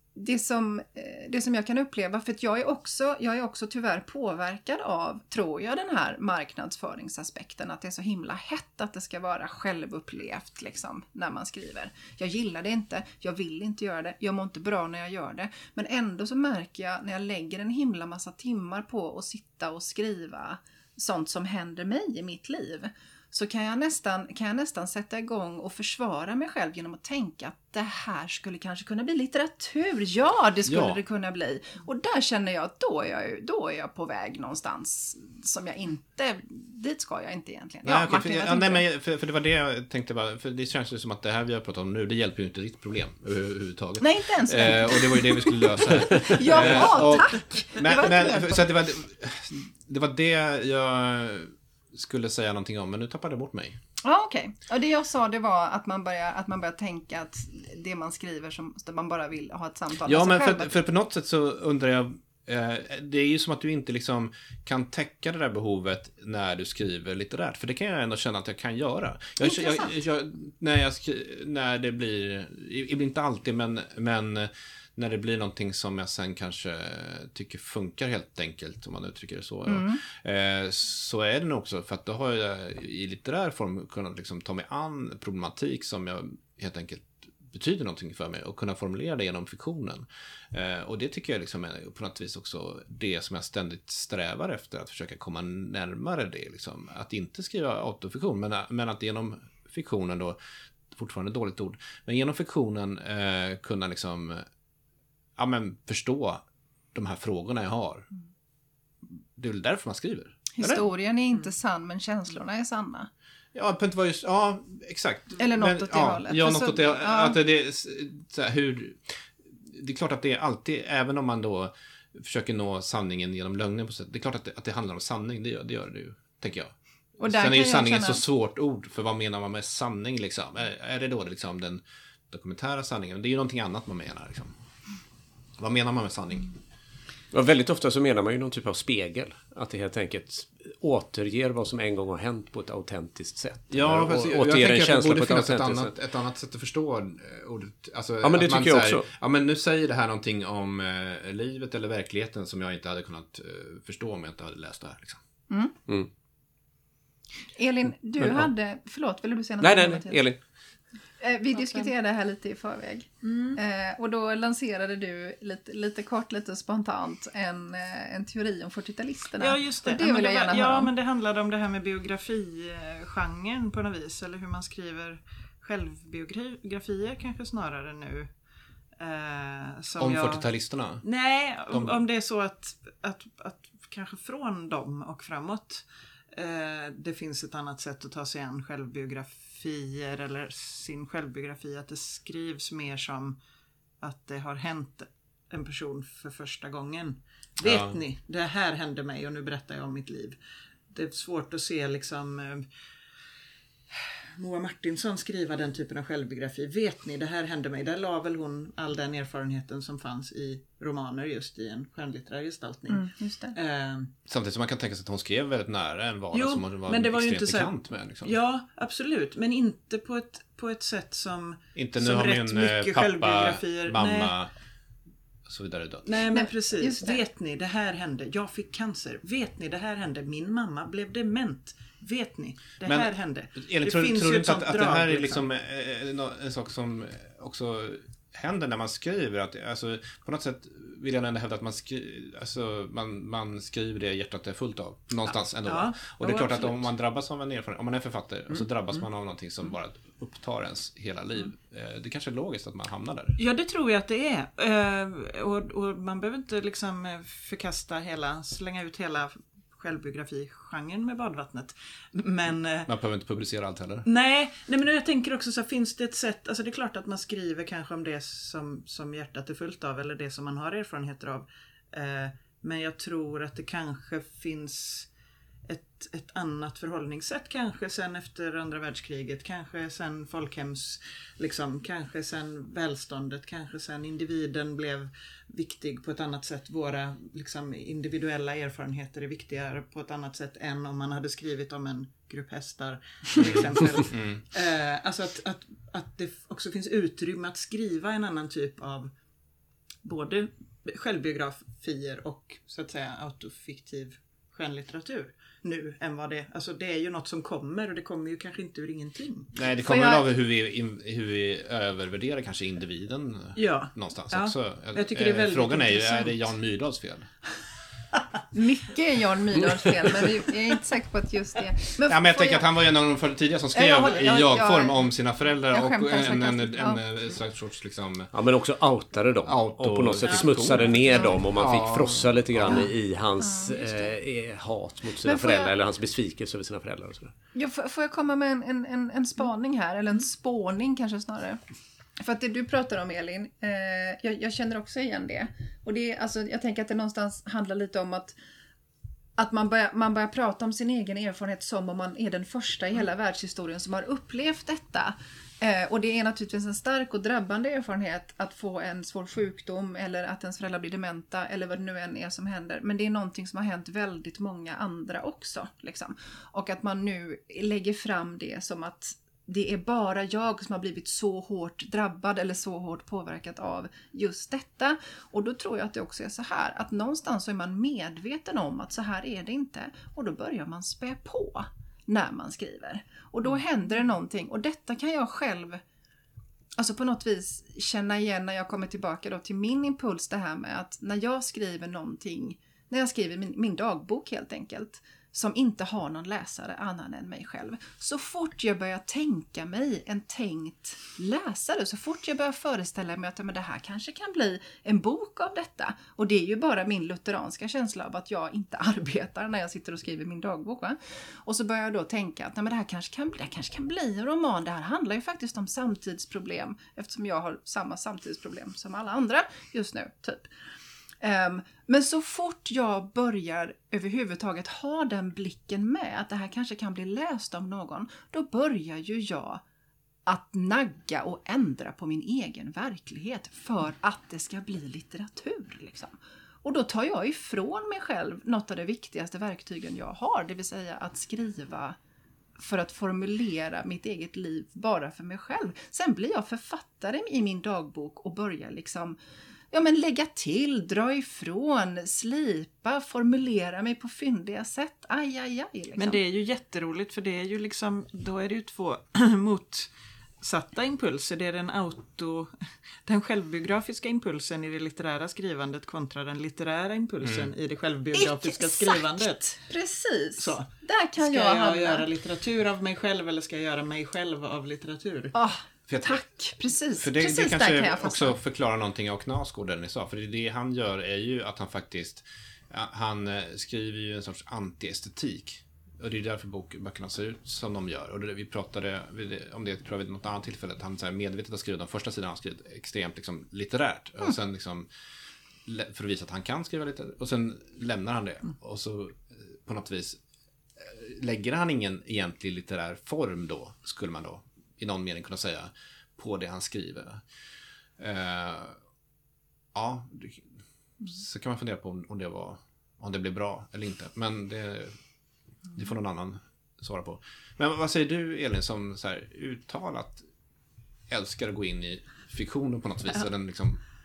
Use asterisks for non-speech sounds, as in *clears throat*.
det som, eh, det som jag kan uppleva, för att jag är, också, jag är också tyvärr påverkad av, tror jag, den här marknadsföringsaspekten. Att det är så himla hett att det ska vara självupplevt liksom, när man skriver. Jag gillar det inte, jag vill inte göra det, jag mår inte bra när jag gör det. Men ändå så märker jag när jag lägger en himla massa timmar på att sitta och skriva sånt som händer mig i mitt liv så kan jag, nästan, kan jag nästan sätta igång och försvara mig själv genom att tänka att det här skulle kanske kunna bli litteratur. Ja, det skulle ja. det kunna bli. Och där känner jag att då är jag, då är jag på väg någonstans som jag inte, dit ska jag inte egentligen. Ja, okay, Martin, för, ja, nej, men, för, för, det var det jag tänkte bara, för det känns ju som att det här vi har pratat om nu, det hjälper ju inte ditt problem överhuvudtaget. Nej, inte ens eh, Och det var ju det vi skulle lösa här. *laughs* ja, eh, och, tack! Men, men, så det var, det var det jag skulle säga någonting om, men nu tappade jag bort mig. Ja, okej. Okay. Och det jag sa det var att man börjar, att man börjar tänka att det man skriver som man bara vill ha ett samtal Ja, men för, för på något sätt så undrar jag eh, det är ju som att du inte liksom kan täcka det där behovet när du skriver litterärt. För det kan jag ändå känna att jag kan göra. Jag, jag, jag, när, jag när det blir, inte alltid, men, men när det blir någonting som jag sen kanske tycker funkar helt enkelt, om man uttrycker det så. Mm. Eh, så är det nog också, för att då har jag i litterär form kunnat liksom ta mig an problematik som jag helt enkelt betyder någonting för mig och kunna formulera det genom fiktionen. Eh, och det tycker jag liksom är på något vis också det som jag ständigt strävar efter, att försöka komma närmare det. Liksom. Att inte skriva autofiktion, men, men att genom fiktionen då, fortfarande dåligt ord, men genom fiktionen eh, kunna liksom ja, men, förstå de här frågorna jag har. Det är väl därför man skriver. Historien är inte sann, men känslorna är sanna. Ja, på inte just, ja, exakt. Eller något men, åt det ja, hållet. Ja, något åt det ja. att det, så här, hur, det är klart att det är alltid, även om man då försöker nå sanningen genom lögnen på sätt. Det är klart att det, att det handlar om sanning, det gör det, gör det ju, tänker jag. Och Sen är ju sanning känna... så svårt ord, för vad menar man med sanning liksom? Är, är det då liksom den dokumentära sanningen? Det är ju någonting annat man menar liksom. Vad menar man med sanning? Ja, väldigt ofta så menar man ju någon typ av spegel. Att det helt enkelt återger vad som en gång har hänt på ett autentiskt sätt. Ja, fast jag, jag tänker att det borde finnas ett annat, ett annat sätt att förstå eh, ordet. Alltså, ja, men det tycker jag också. Ja, men nu säger det här någonting om eh, livet eller verkligheten som jag inte hade kunnat eh, förstå om jag inte hade läst det här. Liksom. Mm. Mm. Elin, du men, hade, förlåt, ville du säga något? Nej, nej, nej, Elin. Eh, vi diskuterade det här lite i förväg. Mm. Eh, och då lanserade du lite, lite kort, lite spontant en, eh, en teori om 40-talisterna. Ja, just det. det vill jag gärna ja, men det handlade om det här med biografigenren på något vis. Eller hur man skriver självbiografier kanske snarare nu. Eh, om jag... 40-talisterna? Nej, om, om det är så att, att, att kanske från dem och framåt eh, det finns ett annat sätt att ta sig an självbiografier eller sin självbiografi. Att det skrivs mer som att det har hänt en person för första gången. Vet ja. ni, det här hände mig och nu berättar jag om mitt liv. Det är svårt att se liksom eh, Moa Martinsson skriva den typen av självbiografi. Vet ni, det här hände mig. Där la väl hon all den erfarenheten som fanns i romaner just i en skönlitterär gestaltning. Mm, eh, Samtidigt som man kan tänka sig att hon skrev väldigt nära en vardag jo, som hon var men det var ju inte så, bekant med. Liksom. Ja, absolut. Men inte på ett, på ett sätt som Inte nu som har rätt min eh, pappa, mamma Nej. och så vidare dött. Nej men precis. Vet ni, det här hände. Jag fick cancer. Vet ni, det här hände. Min mamma blev dement. Vet ni? Det Men, här hände. Elin, det tror, finns tror du inte att, att det här är liksom, liksom eh, en sak som också händer när man skriver? Att, alltså, på något sätt vill jag ändå hävda att man, skri, alltså, man, man skriver det hjärtat är fullt av. Någonstans ja. ändå. Ja. Och det är klart absolut. att om man drabbas av en erfarenhet, om man är författare, mm. och så drabbas mm. man av någonting som mm. bara upptar ens hela liv. Mm. Det kanske är logiskt att man hamnar där. Ja, det tror jag att det är. Eh, och, och man behöver inte liksom förkasta hela, slänga ut hela självbiografi-genren med badvattnet. Men... Eh, man behöver inte publicera allt heller. Nej, nej men jag tänker också så här, finns det ett sätt, alltså det är klart att man skriver kanske om det som, som hjärtat är fullt av eller det som man har erfarenheter av. Eh, men jag tror att det kanske finns ett, ett annat förhållningssätt kanske sen efter andra världskriget, kanske sen folkhems, liksom, kanske sen välståndet, kanske sen individen blev viktig på ett annat sätt. Våra liksom, individuella erfarenheter är viktigare på ett annat sätt än om man hade skrivit om en grupp hästar till exempel. *laughs* Mm. Eh, alltså att, att, att det också finns utrymme att skriva en annan typ av både självbiografier och så att säga autofiktiv skönlitteratur nu än vad det Alltså det är ju något som kommer och det kommer ju kanske inte ur ingenting. Nej, det kommer jag... av hur vi, hur vi övervärderar kanske individen ja. någonstans ja. också. Jag tycker det är eh, väldigt Frågan är ju, är det Jan Myrdals fel? Mycket är Jan Myrdals fel, men jag är inte säker på att just det. Men, ja, men jag tänker jag... att han var en av de för tidiga som skrev ja, jag, i jag-form om sina föräldrar och en, en, en, ja. en slags sorts liksom... Ja, men också outade dem. Auto, och på något sätt smutsade ner dem och man fick frossa lite grann i hans eh, hat mot sina föräldrar eller hans besvikelse över sina föräldrar och sådär. Ja, får jag komma med en, en, en spaning här, eller en spåning kanske snarare? För att det du pratar om Elin, eh, jag, jag, känner också igen det. Och det är, alltså, jag tänker att det någonstans handlar lite om att, att man, börjar, man börjar prata om sin egen erfarenhet som om man är den första i hela mm. världshistorien som har upplevt detta. Eh, och det är naturligtvis en stark och drabbande erfarenhet att få en svår sjukdom eller att ens föräldrar blir dementa eller vad det nu än är som händer. Men det är någonting som har hänt väldigt många andra också. Liksom. Och att man nu lägger fram det som att det är bara jag som har blivit så hårt drabbad eller så hårt påverkad av just detta. Och då tror jag att det också är så här att någonstans så är man medveten om att så här är det inte och då börjar man spä på när man skriver. Och då händer det någonting och detta kan jag själv alltså på något vis känna igen när jag kommer tillbaka då till min impuls det här med att när jag skriver någonting, när jag skriver min, min dagbok helt enkelt, som inte har någon läsare annan än mig själv. Så fort jag börjar tänka mig en tänkt läsare, så fort jag börjar föreställa mig att men det här kanske kan bli en bok av detta. Och det är ju bara min lutheranska känsla av att jag inte *laughs* arbetar när jag sitter och skriver min dagbok. Va? Och så börjar jag då tänka att men det, här kanske kan, det här kanske kan bli en roman. Det här handlar ju faktiskt om samtidsproblem eftersom jag har samma samtidsproblem som alla andra just nu. typ. Um, men så fort jag börjar överhuvudtaget ha den blicken med att det här kanske kan bli läst av någon, då börjar ju jag att nagga och ändra på min egen verklighet för att det ska bli litteratur. Liksom. Och då tar jag ifrån mig själv något av de viktigaste verktygen jag har, det vill säga att skriva för att formulera mitt eget liv bara för mig själv. Sen blir jag författare i min dagbok och börjar liksom ja, men lägga till, dra ifrån, slipa, formulera mig på fyndiga sätt. Aj, aj, aj. Liksom. Men det är ju jätteroligt för det är ju liksom, då är det ju två *clears throat* motsatta impulser. Det är den auto, den självbiografiska impulsen i det litterära skrivandet kontra den litterära impulsen mm. i det självbiografiska Exakt! skrivandet. Precis! Så. Där kan ska jag, jag hamna. göra litteratur av mig själv eller ska jag göra mig själv av litteratur? Oh, för Tack! Precis, för det, precis det kanske där kan jag också förklarar någonting av Knausgård, ni sa. För det han gör är ju att han faktiskt han eh, skriver ju en sorts antiestetik. Och det är därför böckerna ser ut som de gör. Och det, vi pratade om det tror jag vid något annat tillfälle. Att han så här medvetet har skrivit de första sidorna han skrivit extremt liksom, litterärt. Mm. Och sen liksom för att visa att han kan skriva litterärt. Och sen lämnar han det. Mm. Och så eh, på något vis eh, lägger han ingen egentlig litterär form då, skulle man då i någon mening kunna säga, på det han skriver. Uh, ja, så kan man fundera på om, det var, om det blev bra eller inte. Men det, det får någon annan svara på. Men vad säger du Elin som så här, uttalat älskar att gå in i fiktionen på något vis? Ja. den liksom